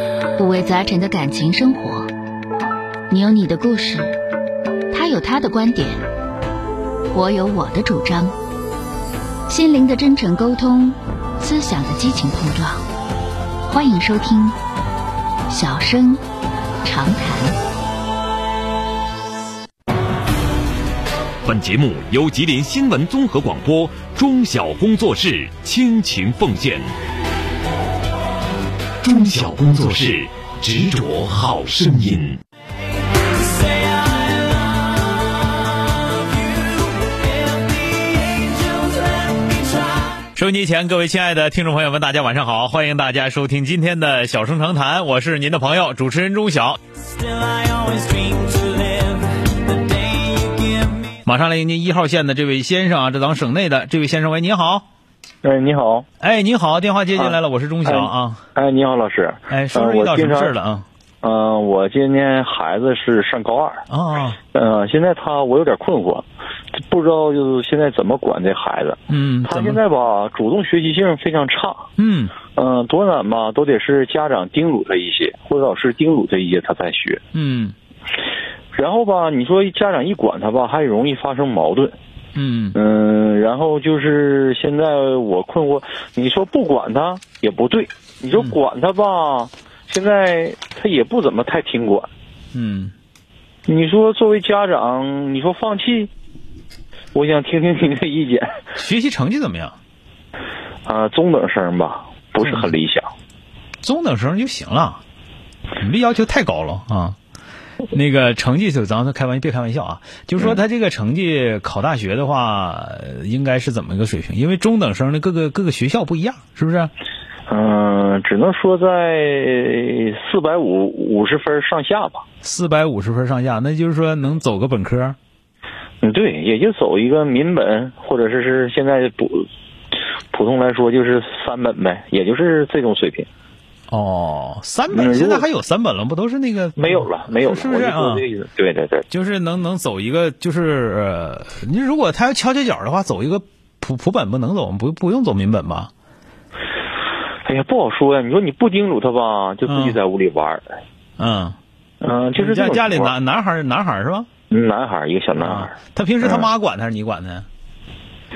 五味杂陈的感情生活。你有你的故事，他有他的观点，我有我的主张。心灵的真诚沟通，思想的激情碰撞。欢迎收听《小声长谈》。本节目由吉林新闻综合广播中小工作室倾情奉献。中小工作室执着好声音。收音机前，各位亲爱的听众朋友们，大家晚上好！欢迎大家收听今天的《小声长谈》，我是您的朋友主持人钟晓。 Still, I always dream to live the day you give me. 马上来迎接一号线的这位先生啊，这咱省内的这位先生，喂，你好，哎，你好，哎，你好，电话接进来了，我是钟晓啊，哎，你好，老师。呃哎，说说遇到什么事儿了啊？嗯、呃我今年孩子是上高二，啊，嗯，现在他我有点困惑，不知道就是现在怎么管这孩子。嗯，他怎现么？在吧，主动学习性非常差，嗯嗯、多难吧，都得是家长叮嘱他一些，或者老师叮嘱他一些，他才学。嗯然后吧，你说家长一管他吧，还容易发生矛盾。嗯嗯，然后就是现在我困惑，你说不管他也不对，你说管他吧，现在他也不怎么太听管。嗯你说作为家长，你说放弃，我想听听您的意见学习成绩怎么样？啊，中等生吧，不是很理想。中等生就行了，你这要求太高了啊！那个成绩就咱们开玩笑，别开玩笑啊，就是说他这个成绩考大学的话，呃应该是怎么一个水平？因为中等生的各个各个学校不一样，是不是？嗯、只能说在四百五五十分上下吧。四百五十分上下，那就是说能走个本科。嗯，对，也就走一个民本，或者是是现在普普通来说就是三本呗，也就是这种水平。哦，三嗯本如现在果还有三本了，不都是那个没有了，没有了，是不是我就说啊？这意思。对对对，就是能能走一个，就是呃，你如果他要翘翘脚的话，走一个普普本不能走，不不用走民本吧？哎呀，不好说呀。你说你不叮嘱他吧，就自己嗯在屋里玩儿。嗯，嗯、就是这家种家里情况男男孩儿男孩儿是吧？嗯男孩儿，一个小男孩儿。啊，他平时他妈管他，还是你管他？